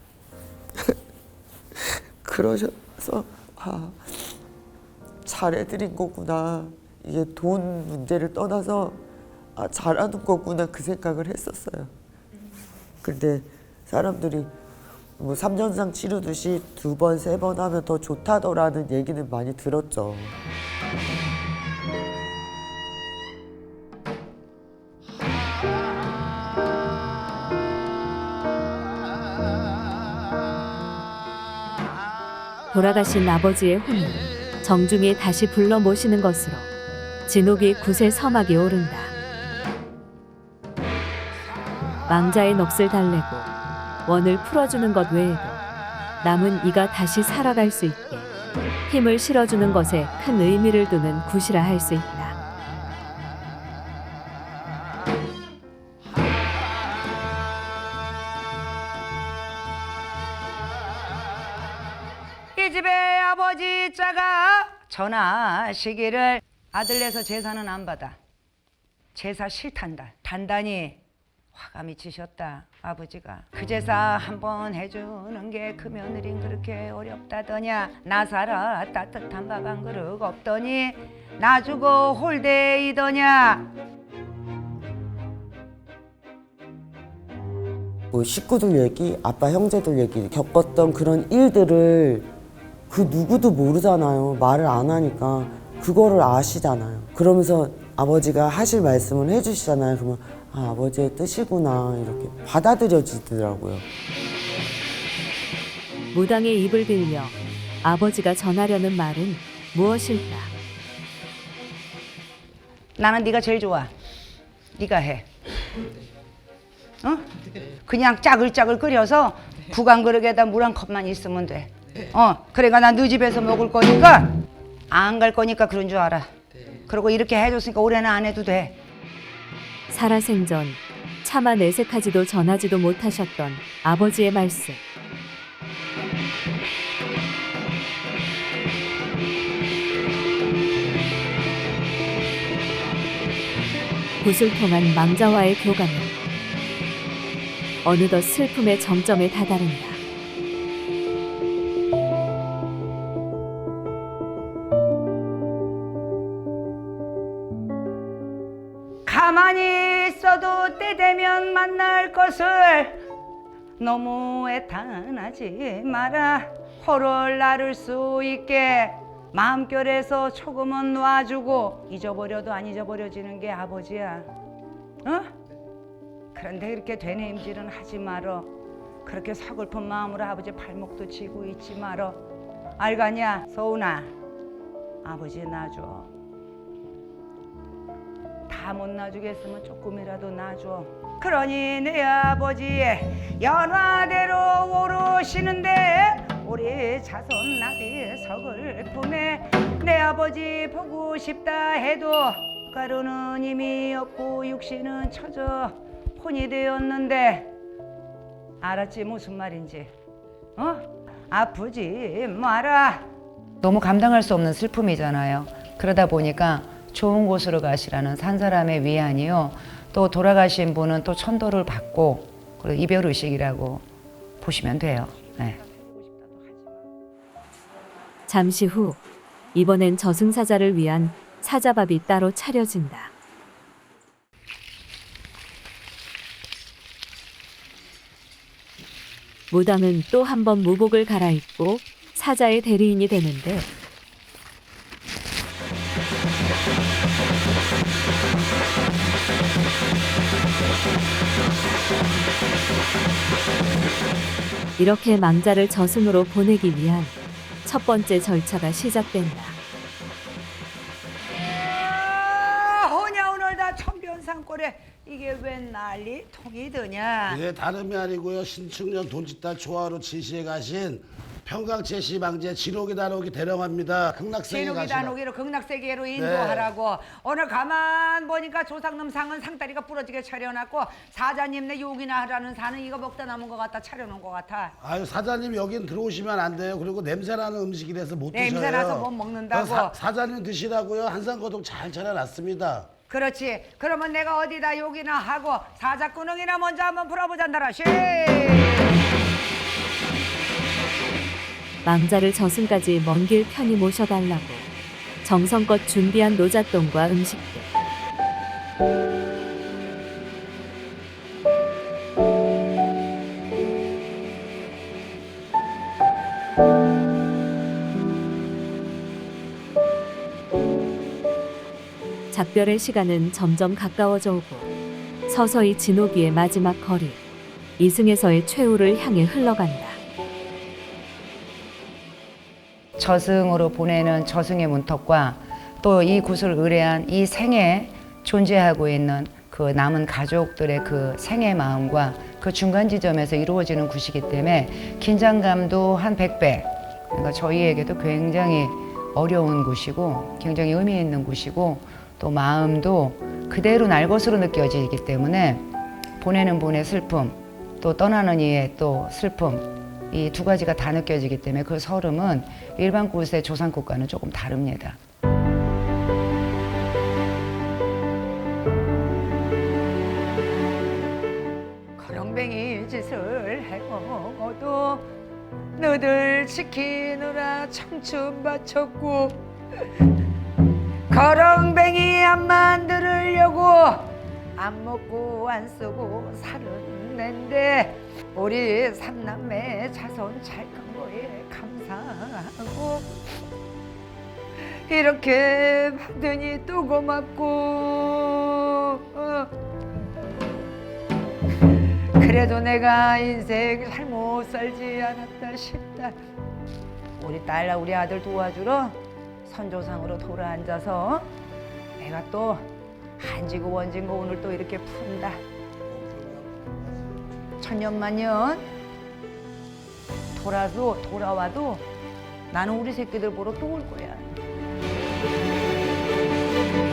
그러셔서 아 잘해드린 거구나. 이게 돈 문제를 떠나서 아, 잘하는 거구나 그 생각을 했었어요. 근데 사람들이 뭐 3년상 치르듯이 두 번, 세 번 하면 더 좋다더라는 얘기는 많이 들었죠. 돌아가신 아버지의 혼을 정중히 다시 불러 모시는 것으로 진옥이 구세 서막이 오른다. 망자의 넋을 달래고 원을 풀어주는 것 외에도 남은 이가 다시 살아갈 수 있게 힘을 실어주는 것에 큰 의미를 두는 굿이라 할 수 있다. 아버지 자가 전하시기를 아들 내서 제사는 안 받아. 제사 싫단다. 단단히 화가 미치셨다. 아버지가 그 제사 한 번 해주는 게 그 며느린 그렇게 어렵다더냐 나 살아 따뜻한 밥 한 그릇 없더니 나 주고 홀대이더냐 뭐 식구들 얘기, 아빠 형제들 얘기 겪었던 그런 일들을 그 누구도 모르잖아요. 말을 안 하니까 그거를 아시잖아요. 그러면서 아버지가 하실 말씀을 해주시잖아요. 그러면 아, 아버지의 뜻이구나 이렇게 받아들여지더라고요. 무당의 입을 빌려 아버지가 전하려는 말은 무엇일까? 나는 네가 제일 좋아. 네가 해. 어? 그냥 짜글짜글 끓여서 국안 그릇에다 물 한 컵만 있으면 돼. 어, 그러니까 난너 집에서 먹을 거니까 안 갈 거니까 그런 줄 알아. 그리고 이렇게 해줬으니까 올해는 안 해도 돼. 살아생전 차마 내색하지도 전하지도 못하셨던 아버지의 말씀. 굿을 통한 망자와의 교감은 어느덧 슬픔의 정점에 다다른다. 것을 너무 애탄하지 마라. 호를 나를 수 있게 마음결에서 조금은 놔주고 잊어버려도 안 잊어버려지는 게 아버지야. 어? 그런데 이렇게 되뇌 임질은 하지 말어. 그렇게 서글픈 마음으로 아버지 발목도 쥐고 있지 말어. 알가냐? 서운아. 아버지 놔줘. 다 못 놔주겠으면 조금이라도 놔줘. 그러니 내 아버지 연화대로 오르시는데 우리 자손 나비 서글픔에 내 아버지 보고 싶다 해도 가루는 이미 없고 육신은 처져 혼이 되었는데 알았지 무슨 말인지. 어? 아프지 마라. 너무 감당할 수 없는 슬픔이잖아요. 그러다 보니까 좋은 곳으로 가시라는 산 사람의 위안이요 또 돌아가신 분은 또 천도를 받고 그리고 이별 의식이라고 보시면 돼요 네. 잠시 후 이번엔 저승사자를 위한 사자밥이 따로 차려진다. 무당은 또 한 번 무복을 갈아입고 사자의 대리인이 되는데 이렇게 망자를 저승으로 보내기 위한 첫 번째 절차가 시작된다. 호냐 오늘 다 천변상골에 이게 웬 난리 통이 드냐 이게 다름이 아니고요. 신축년 돈짓달 초하루 지시에 가신 평강제시 망제 지록이 다록이 대령합니다. 극락세계 진욱이 가시라. 단옥이로 극락세계로 인도하라고 오늘 가만 보니까 조상놈 상은 상다리가 부러지게 차려놨고 사자님 내 욕이나 하라는 사는 이거 먹다 남은 것 같다 차려놓은 것 같아 아유 사장님 여긴 들어오시면 안 돼요. 그리고 냄새나는 음식이라서 못 드셔요. 냄새 나서 못 먹는다고? 사, 사장님 드시라고요. 한상거동 잘 차려놨습니다. 그렇지 그러면 내가 어디다 욕이나 하고 사자구능이나 먼저 한번 풀어보잔다라 시 망자를 저승까지 먼 길 편히 모셔달라고 정성껏 준비한 노잣돈과 음식들 작별의 시간은 점점 가까워져 오고 서서히 진호기의 마지막 거리 이승에서의 최후를 향해 흘러간다. 저승으로 보내는 저승의 문턱과 또이 굿을 의뢰한 이 생에 존재하고 있는 그 남은 가족들의 그 생의 마음과 그 중간 지점에서 이루어지는 굿이기 때문에 긴장감도 한 100배. 그러니까 저희에게도 굉장히 어려운 굿이고 굉장히 의미 있는 굿이고 또 마음도 그대로 날 것으로 느껴지기 때문에 보내는 분의 슬픔 또 떠나는 이의 또 슬픔 이 두 가지가 다 느껴지기 때문에 그 설움은 일반 굿의 조상굿과는 조금 다릅니다. 거렁뱅이 짓을 해먹어도 너들 지키느라 청춘 바쳤고 거렁뱅이 안 만들으려고 안 먹고 안 쓰고 살은 낸데 우리 삼남매 자손 잘 큰 거에 감사하고 이렇게 받으니 또 고맙고 어. 그래도 내가 인생 잘못 살지 않았다 싶다. 우리 딸과 우리 아들 도와주러 선조상으로 돌아앉아서 내가 또 한지고 원진고 오늘 또 이렇게 푼다. 천년만년 돌아도 돌아와도 나는 우리 새끼들 보러 또 올 거야.